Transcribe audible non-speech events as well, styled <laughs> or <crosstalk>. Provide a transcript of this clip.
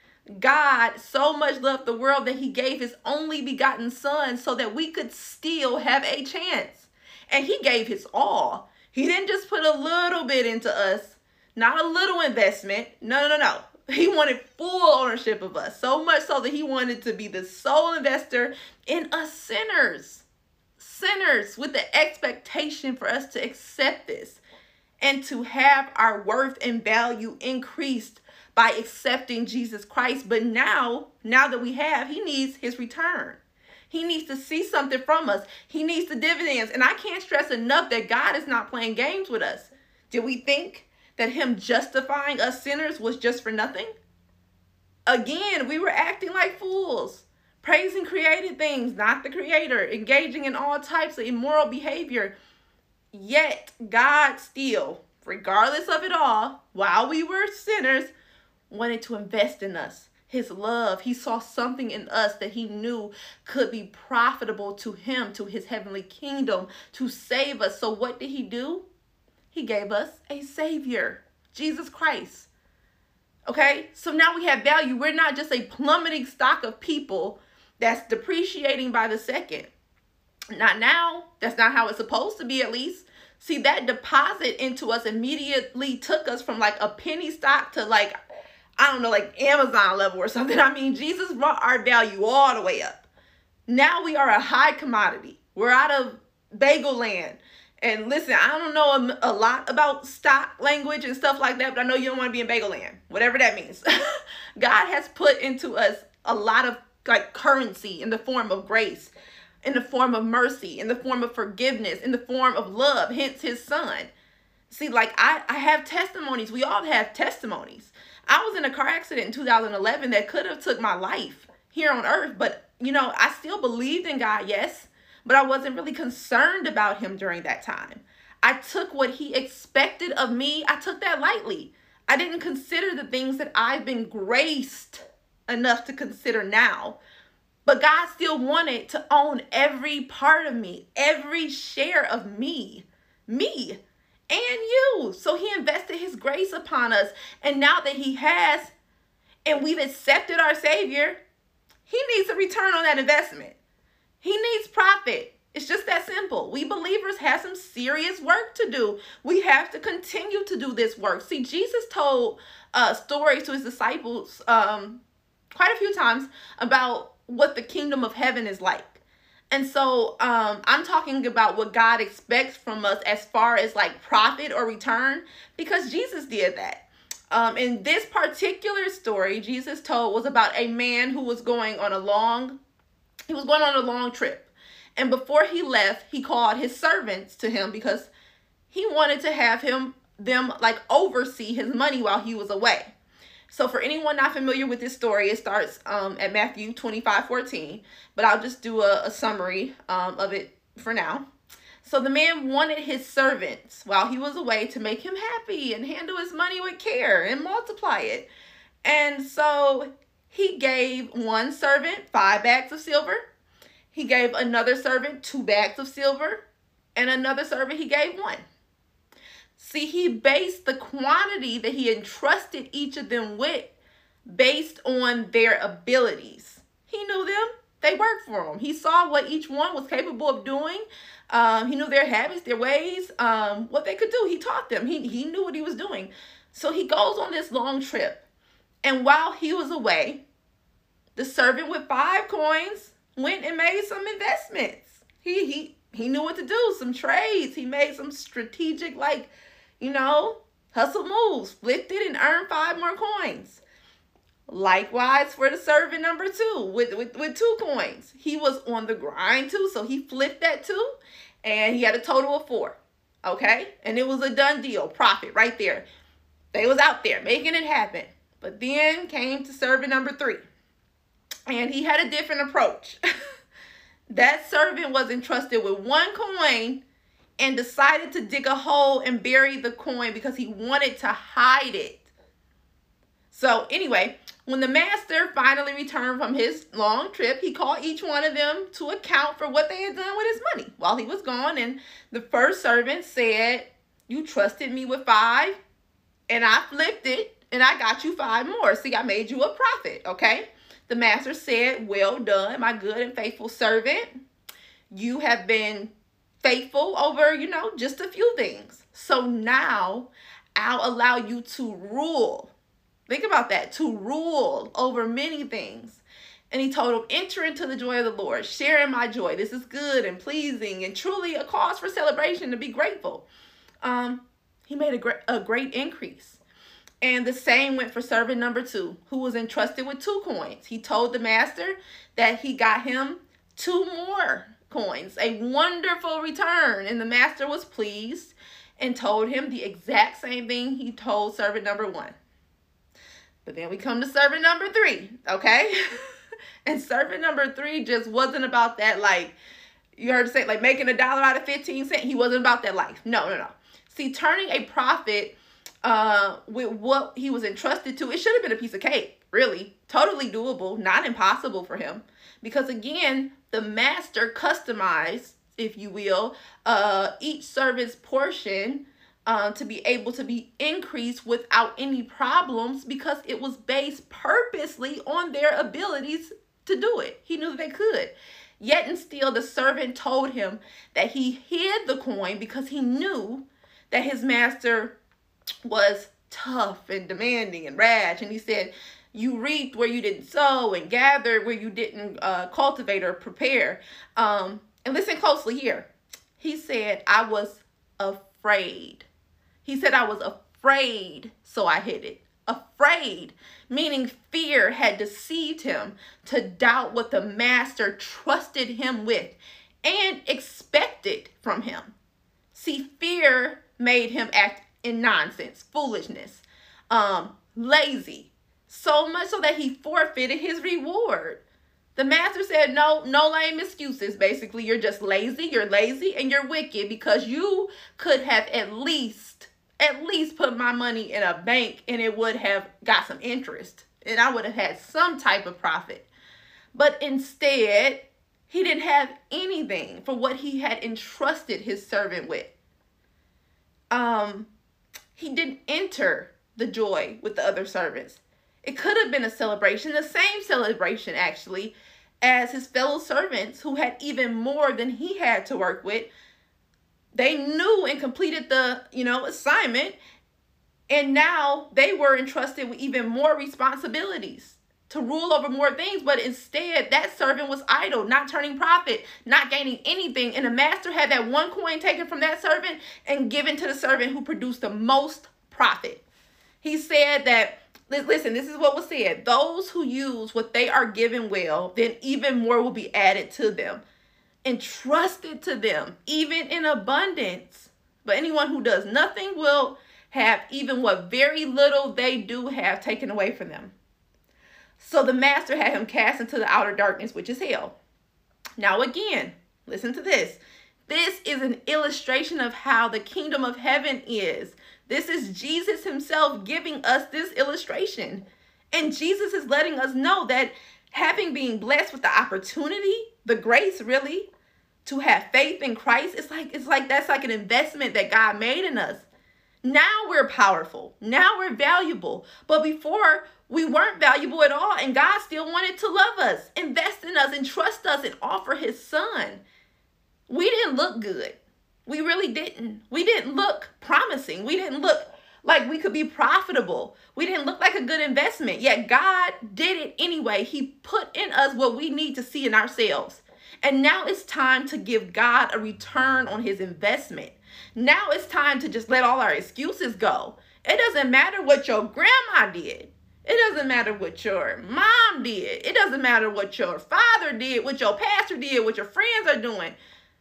God so much loved the world that he gave his only begotten son so that we could still have a chance. And he gave his all. He didn't just put a little bit into us, not a little investment. No, no, no, no <laughs> he wanted full ownership of us so much so that he wanted to be the sole investor in us sinners. Sinners with the expectation for us to accept this and to have our worth and value increased by accepting Jesus Christ. But now now that we have he needs his return. He needs to see something from us. He needs the dividends. And I can't stress enough that God is not playing games with us. Did we think that him justifying us sinners was just for nothing? Again, we were acting like fools, praising created things, not the creator, engaging in all types of immoral behavior. Yet, God still, regardless of it all, while we were sinners, wanted to invest in us. His love, he saw something in us that he knew could be profitable to him, to his heavenly kingdom, to save us. So, what did he do? He gave us a Savior, Jesus Christ. Okay, so now we have value. We're not just a plummeting stock of people that's depreciating by the second. Not now. That's not how it's supposed to be, at least. See, that deposit into us immediately took us from like a penny stock to like, I don't know, like Amazon level or something. <laughs> I mean, Jesus brought our value all the way up. Now we are a high commodity. We're out of bagel land. And listen, I don't know a, lot about stock language and stuff like that, but I know you don't want to be in bagel land, whatever that means. <laughs> God has put into us a lot of like currency in the form of grace, in the form of mercy, in the form of forgiveness, in the form of love, hence his son. See, like I, I have testimonies. We all have testimonies. I was in a car accident in 2011 that could have took my life here on earth, but you know, I still believed in God, yes but I wasn't really concerned about him during that time. I took what he expected of me, I took that lightly. I didn't consider the things that I've been graced enough to consider now. But God still wanted to own every part of me, every share of me, me and you. So he invested his grace upon us. And now that he has, and we've accepted our Savior, he needs a return on that investment. He needs profit. It's just that simple. We believers have some serious work to do. We have to continue to do this work. See, Jesus told uh, stories to his disciples um, quite a few times about what the kingdom of heaven is like. And so um, I'm talking about what God expects from us as far as like profit or return, because Jesus did that. Um, in this particular story, Jesus told was about a man who was going on a long, he was going on a long trip. And before he left, he called his servants to him because he wanted to have him them like oversee his money while he was away. So for anyone not familiar with this story, it starts um, at Matthew 25, 14. But I'll just do a, a summary um, of it for now. So the man wanted his servants while he was away to make him happy and handle his money with care and multiply it. And so he gave one servant five bags of silver. He gave another servant two bags of silver. And another servant he gave one. See, he based the quantity that he entrusted each of them with based on their abilities. He knew them, they worked for him. He saw what each one was capable of doing. Um, he knew their habits, their ways, um, what they could do. He taught them, he, he knew what he was doing. So he goes on this long trip. And while he was away, the servant with five coins went and made some investments. He he he knew what to do, some trades. He made some strategic like you know, hustle moves, flipped it and earned five more coins. Likewise for the servant number two with, with, with two coins. He was on the grind too, so he flipped that too, and he had a total of four. Okay? And it was a done deal, profit right there. They was out there making it happen. But then came to servant number three. And he had a different approach. <laughs> that servant was entrusted with one coin and decided to dig a hole and bury the coin because he wanted to hide it. So, anyway, when the master finally returned from his long trip, he called each one of them to account for what they had done with his money while he was gone. And the first servant said, You trusted me with five, and I flipped it, and I got you five more. See, I made you a profit, okay? The master said, Well done, my good and faithful servant. You have been faithful over, you know, just a few things. So now I'll allow you to rule. Think about that to rule over many things. And he told him, Enter into the joy of the Lord, share in my joy. This is good and pleasing and truly a cause for celebration to be grateful. Um, he made a great, a great increase. And the same went for servant number two, who was entrusted with two coins. He told the master that he got him two more coins, a wonderful return. And the master was pleased and told him the exact same thing he told servant number one. But then we come to servant number three, okay? <laughs> and servant number three just wasn't about that, like, you heard say, like making a dollar out of 15 cents. He wasn't about that life. No, no, no. See, turning a profit uh, with what he was entrusted to, it should have been a piece of cake, really. Totally doable, not impossible for him. Because again, the master customized, if you will, uh, each service portion uh, to be able to be increased without any problems because it was based purposely on their abilities to do it. He knew they could. Yet and still, the servant told him that he hid the coin because he knew that his master was tough and demanding and rash. And he said, you reaped where you didn't sow and gathered where you didn't uh, cultivate or prepare. Um, and listen closely here. He said, I was afraid. He said, I was afraid, so I hid it. Afraid, meaning fear had deceived him to doubt what the master trusted him with and expected from him. See, fear made him act in nonsense, foolishness, um, lazy, so much so that he forfeited his reward. The master said, No, no lame excuses. Basically, you're just lazy, you're lazy, and you're wicked because you could have at least, at least put my money in a bank and it would have got some interest and I would have had some type of profit. But instead, he didn't have anything for what he had entrusted his servant with. Um, he didn't enter the joy with the other servants. It could have been a celebration, the same celebration actually, as his fellow servants who had even more than he had to work with. They knew and completed the, you know, assignment, and now they were entrusted with even more responsibilities to rule over more things, but instead that servant was idle, not turning profit, not gaining anything. And the master had that one coin taken from that servant and given to the servant who produced the most profit. He said that listen, this is what was said. Those who use what they are given well, then even more will be added to them. Entrusted to them, even in abundance. But anyone who does nothing will have even what very little they do have taken away from them. So the master had him cast into the outer darkness, which is hell. Now, again, listen to this. This is an illustration of how the kingdom of heaven is. This is Jesus himself giving us this illustration. And Jesus is letting us know that having been blessed with the opportunity, the grace really, to have faith in Christ, it's like it's like that's like an investment that God made in us. Now we're powerful. Now we're valuable. But before we weren't valuable at all, and God still wanted to love us, invest in us, and trust us, and offer His Son. We didn't look good. We really didn't. We didn't look promising. We didn't look like we could be profitable. We didn't look like a good investment. Yet God did it anyway. He put in us what we need to see in ourselves. And now it's time to give God a return on his investment. Now it's time to just let all our excuses go. It doesn't matter what your grandma did. It doesn't matter what your mom did. It doesn't matter what your father did, what your pastor did, what your friends are doing.